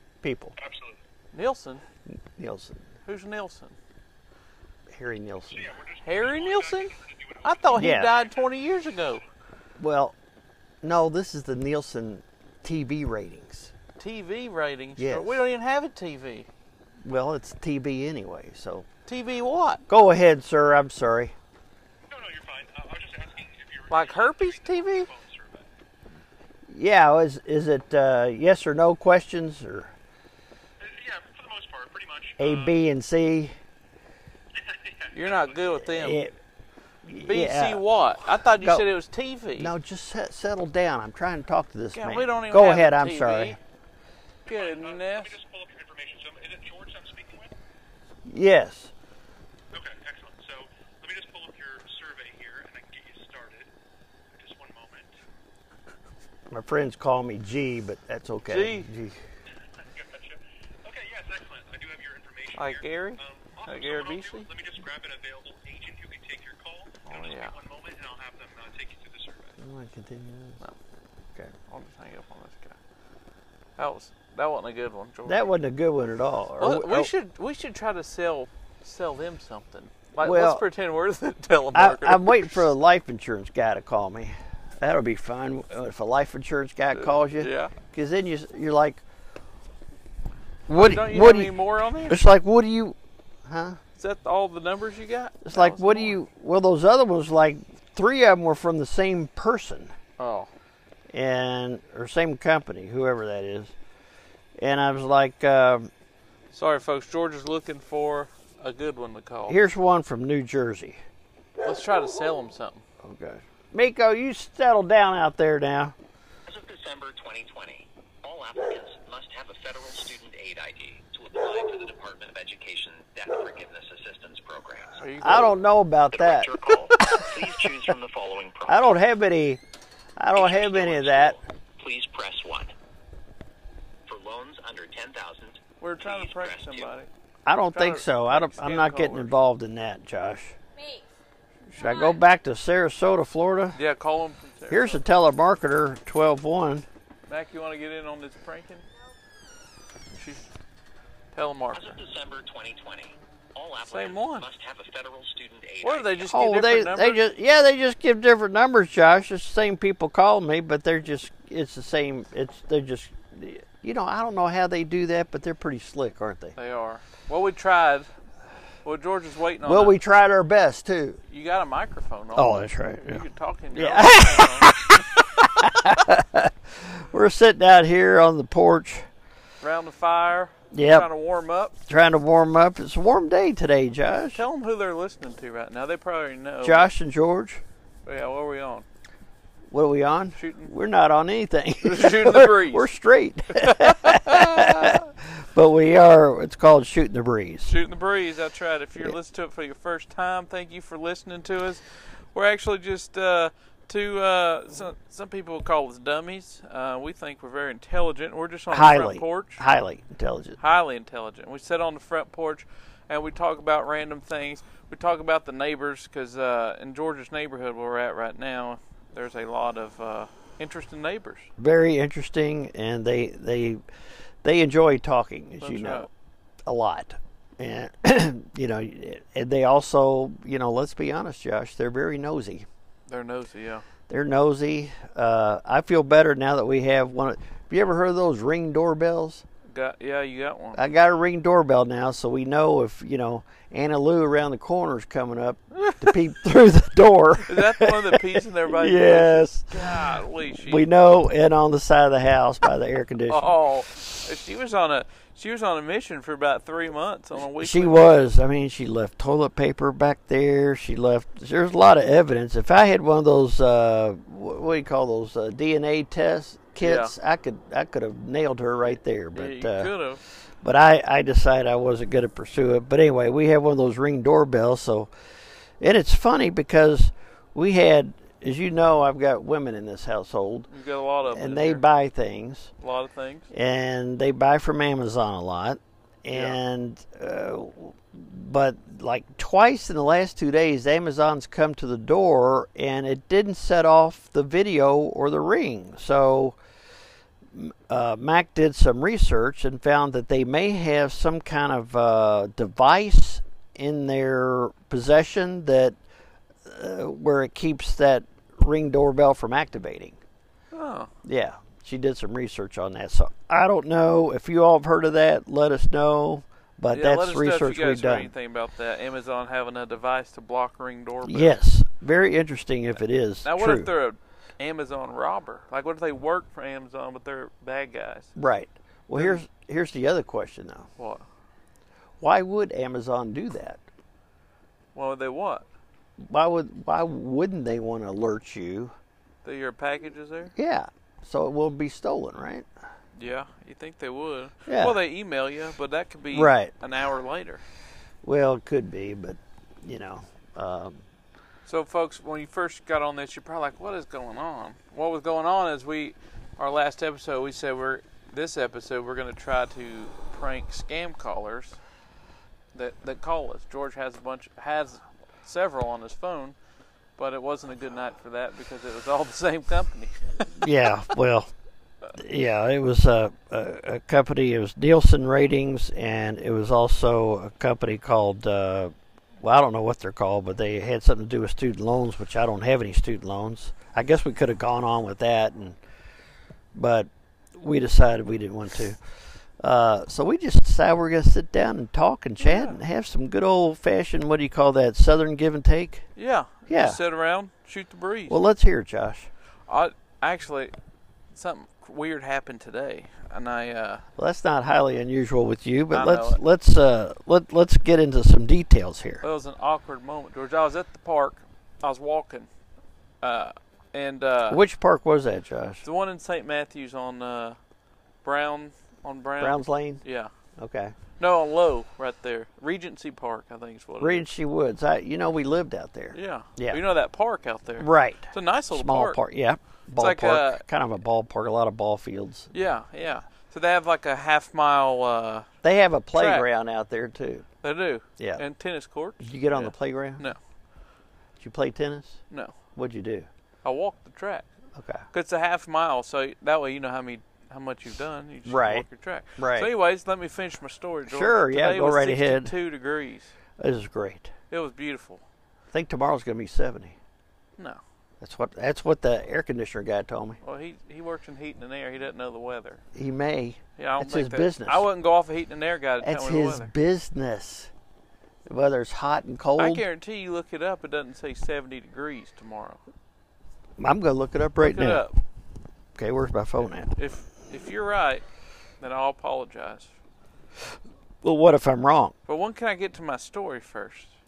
people. Absolutely. Nielsen? Nielsen, Who's Nielsen? Harry Nielsen. Yeah, we're just Harry Nielsen? I thought he Yeah. died 20 years ago. Well, no, this is the Nielsen TV ratings. TV ratings. Yes. We don't even have a TV. Well, it's TV anyway, so TV what? go ahead, sir. I'm sorry. No, no, you're fine. Uh, I was just asking if you were Like herpes TV? phone survey. Uh, Yeah, is is it uh, yes or no questions or Uh, Yeah, for the most part, pretty much. A, Uh, B, and C? You're not good with them. It- BC yeah. what? I thought you Go. said it was TV. No, just set, settle down. I'm trying to talk to this God, man. we don't even Go have ahead. a I'm TV. sorry. uh, Goodness. Let me just pull up your information. So, is it George I'm speaking with? Yes. Okay, excellent. So, let me just pull up your survey here, and I can get you started. Just one moment. My friends call me G, but that's okay. G. Gotcha. Okay, yes, excellent. I do have your information Like Gary? here. Um, Like awesome. So Gary what I'll do- Busey? Let me just grab an available agent who can take your call. Oh, It'll just be yeah. One moment, and I'll have them uh, take you through the survey. You wanna continue this? No. Okay. I'll just hang up on this guy. That was that wasn't a good one, George. That wasn't a good one at all. Or Well, w- we oh, should we should try to sell sell them something. Like Well, let's pretend we're the I, telemarketer. I'm waiting for a life insurance guy to call me. That'll be fun uh, if a life insurance guy calls you. Uh, yeah. Because then you, s- you're like, what? Don't you what have do any more on there? It's like, what do you? Huh? Is that all the numbers you got? It's That like, was what do more. you? Well, those other ones, like three of them were from the same person Oh, and or same company, whoever that is. And I was like, um, sorry, folks. George is looking for a good one to call. here's one from New Jersey. Let's try to sell him something. Okay. Miko, you settle down out there now. As of December 2020, all applicants must have a federal student aid ID to apply for the Department of Education Debt Forgiveness Assistance Program. Are you I don't know about To that. direct your call, please choose from the following prompts. I don't have any. I don't have any of that. Please press 1. For loans under 10000 We're trying to please prank press two. somebody. I don't Try think to so. I don't, fix I'm scam not getting callers. involved in that, Josh. Mace. Should I go back to Sarasota, Florida? Yeah, call him. From there. Here's a telemarketer, 12-1. Mac. You want to get in on this pranking? She's As of telemarketer. December 2020, all Same applicants one. must have a federal student aid What are ID. they just? Oh, get they different they numbers? just yeah they just give different numbers, Josh. It's the same people call me, but they're just it's the same. It's they're just you know I don't know how they do that, but they're pretty slick, aren't they? They are. Well, we tried. Well, George is waiting on. Well, us. we tried our best too. You got a microphone on. Oh, that's right. You Yeah. can talk in Yeah. We're sitting out here on the porch Around the fire. Yep. Trying to warm up. trying to warm up. It's a warm day today, Josh. Tell them who they're listening to right now. They probably know. Josh and George, Yeah, what are we on? what are we on? Shooting. We're not on anything. Shooting the breeze. We're straight. but we are. It's called shooting the breeze. Shooting the breeze. That's right. If you're listening to it for your first time, thank you for listening to us. We're actually just uh, two. Uh, some, some people call us dummies. Uh, we think we're very intelligent. We're just on the Highly, front porch. highly intelligent. highly intelligent. We sit on the front porch and we talk about random things. We talk about the neighbors because uh, in Georgia's neighborhood where we're at right now, there's a lot of uh, interesting neighbors. very interesting, and they they they enjoy talking, as you That's know, right. a lot. And you know, and they also, you know, let's be honest, Josh, they're very nosy. They're nosy, yeah. They're nosy. Uh, I feel better now that we have one. Of, have you ever heard of those ring doorbells? Got yeah, you got one. I got a ring doorbell now, so we know if you know Anna Lou around the corner is coming up to peep through the door. Is that the one that pees in everybody's yes, bushes? Golly, she. we know, and on the side of the house by the air conditioner. Oh, she was on a she was on a mission for about three months on a weekly. She was. I mean, she left toilet paper back there. She left. There's a lot of evidence. If I had one of those, uh, wh- what do you call those uh, DNA test kits, I could I could have nailed her right there. Yeah, But you uh, could have. but I I decided I wasn't going to pursue it. But anyway, we have one of those ring doorbells. So, and it's funny because we had, as you know, I've got women in this household, You got a lot of them in and they there. buy things a lot of things. and they buy from Amazon a lot. Yeah. And uh, but like twice in the last two days, Amazon's come to the door and it didn't set off the video or the ring. So uh, Mac did some research and found that they may have some kind of uh, device in their possession that uh, where it keeps that ring doorbell from activating. Oh, Yeah, she did some research on that. So I don't know if you all have heard of that. Let us know. But yeah. that's let us know if you research guys we've heard done. anything about that. Amazon having a device to block ring doorbells. Yes, very interesting if it is Now, what true. if they're a Amazon robber? Like, what if they work for Amazon but they're bad guys? right. Well, here's here's the other question though. What? Why would Amazon do that? What would they want? Why would why wouldn't they want to alert you? That your package is there? Yeah. So it won't be stolen, right? Yeah, you think they would? Yeah. Well, they email you, but that could be Right. an hour later. Well, it could be, but you know, um, So, folks, when you first got on this, you're probably like, "What is going on?" What was going on is we, our last episode, we said we're this episode we're going to try to prank scam callers that that call us. George has a bunch, has several on his phone, but it wasn't a good night for that because it was all the same company. yeah, well, yeah, it was a, a, a company. It was Nielsen Ratings, and it was also a company called. Uh, well, I don't know what they're called, but they had something to do with student loans, which I don't have any student loans. I guess we could have gone on with that, and but we decided we didn't want to. Uh, so we just decided we're gonna sit down and talk and chat and have some good old fashioned what do you call that Southern give and take. yeah. Yeah. Just sit around, shoot the breeze. Well, let's hear, it, Josh. I, actually, something weird happened today, and I. Uh, Well, that's not highly unusual with you, but I know let's it. let's uh, let let's get into some details here. It was an awkward moment, George. I was at the park. I was walking, uh, and uh, Which park was that, Josh? the one in St. Matthews on uh, Brown on Brown. Browns Lane. Yeah. Okay, No, on Low, right there. Regency Park, I think is what. it Regency Woods. I you know we lived out there. is. Yeah. Yeah. You know that park out there. Right. It's a nice little Small park. park. Yeah. Ballpark. like a- kind of a ballpark. A lot of ball fields. Yeah, yeah. So they have like a half mile. Uh, They have a playground out there too. they do. Yeah. And tennis courts. Did you get on Yeah. the playground? No, Did you play tennis? no. What'd you do? I walked the track. Okay. It's a half mile, so that way you know how many how much you've done. You just Right. walk your track. Right. So, anyways, let me finish my story, George. Sure, yeah, Today go was right ahead. 62 degrees. This is great. It was beautiful. I think tomorrow's gonna be seventy. No. That's what that's what the air conditioner guy told me. Well, he he works in heat and air. He doesn't know the weather. He may. Yeah, I don't That's think his that- business. I wouldn't go off a heat and air guy to That's tell me the his weather. business. Whether it's hot and cold, I guarantee you, look it up. It doesn't say 70 degrees tomorrow. I'm gonna look it up right Look now. it up. Okay, where's my phone at? If if you're right, then I'll apologize. Well, what if I'm wrong? But when can I get to my story first?